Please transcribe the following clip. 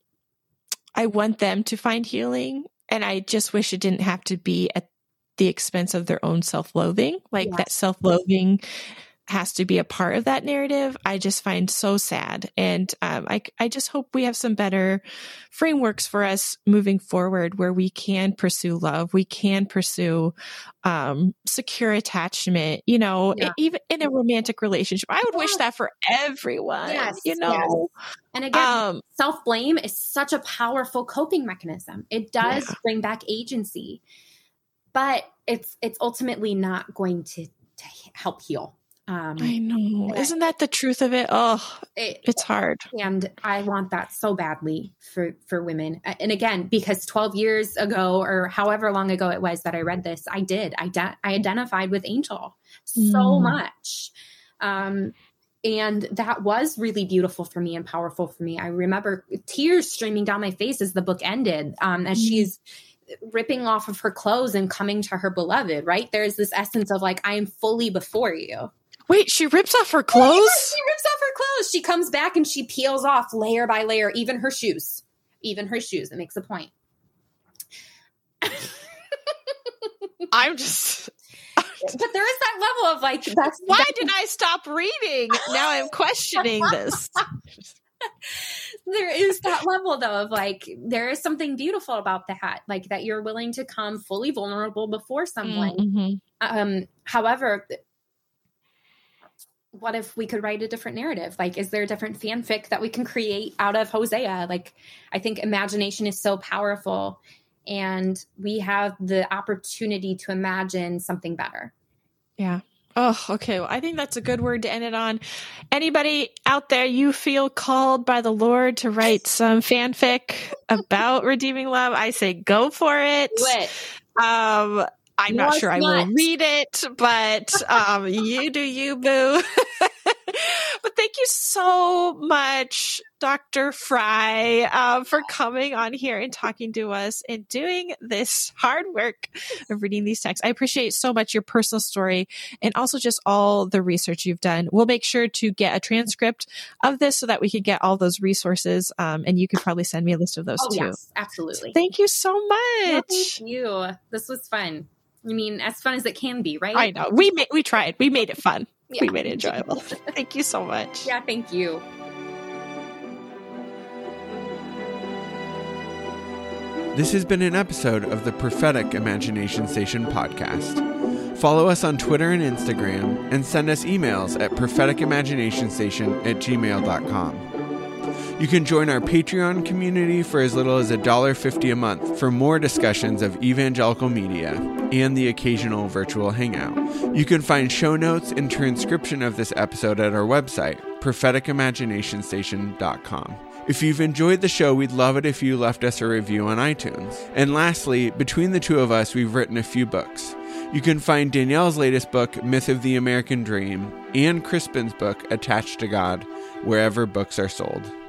I want them to find healing and I just wish it didn't have to be at the expense of their own self-loathing. Like Yes. that self-loathing has to be a part of that narrative. I just find so sad. And um, I, I just hope we have some better frameworks for us moving forward where we can pursue love. We can pursue um, secure attachment, you know, Yeah. even in a romantic relationship. I would wish that for everyone, Yes, you know. And again, Um, self blame is such a powerful coping mechanism. It does Yeah. bring back agency, but it's it's ultimately not going to, to help heal. Um, I know. Isn't that the truth of it? Oh, it, it's hard. and I want that so badly for for women. And again, because 12 years ago or however long ago it was that I read this, I did. I de- I identified with Angel so Mm. much. Um and that was really beautiful for me and powerful for me. I remember tears streaming down my face as the book ended, um, as Mm. she's ripping off of her clothes and coming to her beloved, right? There's this essence of like, I am fully before you. Wait, she rips off her Yes, clothes? she rips off her clothes. She comes back and she peels off layer by layer, even her shoes. Even her shoes. It makes a point. I'm just. But there is that level of like that's Why that- did I stop reading? Now I'm questioning this. there is that level though of like there is something beautiful about that. Like that you're willing to come fully vulnerable before someone. Mhm. Um, however, what if we could write a different narrative? Like, is there a different fanfic that we can create out of Hosea? Like, I think imagination is so powerful, and we have the opportunity to imagine something better. Yeah. Oh, okay. Well, I think that's a good word to end it on. Anybody out there, you feel called by the Lord to write some fanfic about redeeming love? I say go for it. Do it. Um, I'm not sure I will read it, but um, you do you, boo. but thank you so much, Dr. Fry, uh, for coming on here and talking to us and doing this hard work of reading these texts. I appreciate so much your personal story and also just all the research you've done. We'll make sure to get a transcript of this so that we can get all those resources. Um, and you could probably send me a list of those Oh too. yes, absolutely. Thank you so much. thank you. This was fun. I mean, as fun as it can be, right? I know. We made we tried. We made it fun. Yeah. We made it enjoyable. Thank you so much. Yeah, thank you. This has been an episode of the Prophetic Imagination Station podcast. Follow us on Twitter and Instagram and send us emails at propheticimaginationsstation at gmail.com. You can join our Patreon community for as little as $1.50 a month for more discussions of evangelical media and the occasional virtual hangout. You can find show notes and transcription of this episode at our website, propheticimaginationstation.com. If you've enjoyed the show, we'd love it if you left us a review on iTunes. And lastly, between the two of us, we've written a few books. You can find Danielle's latest book, Myth of the American Dream, and Krispin's book, Attached to God, wherever books are sold.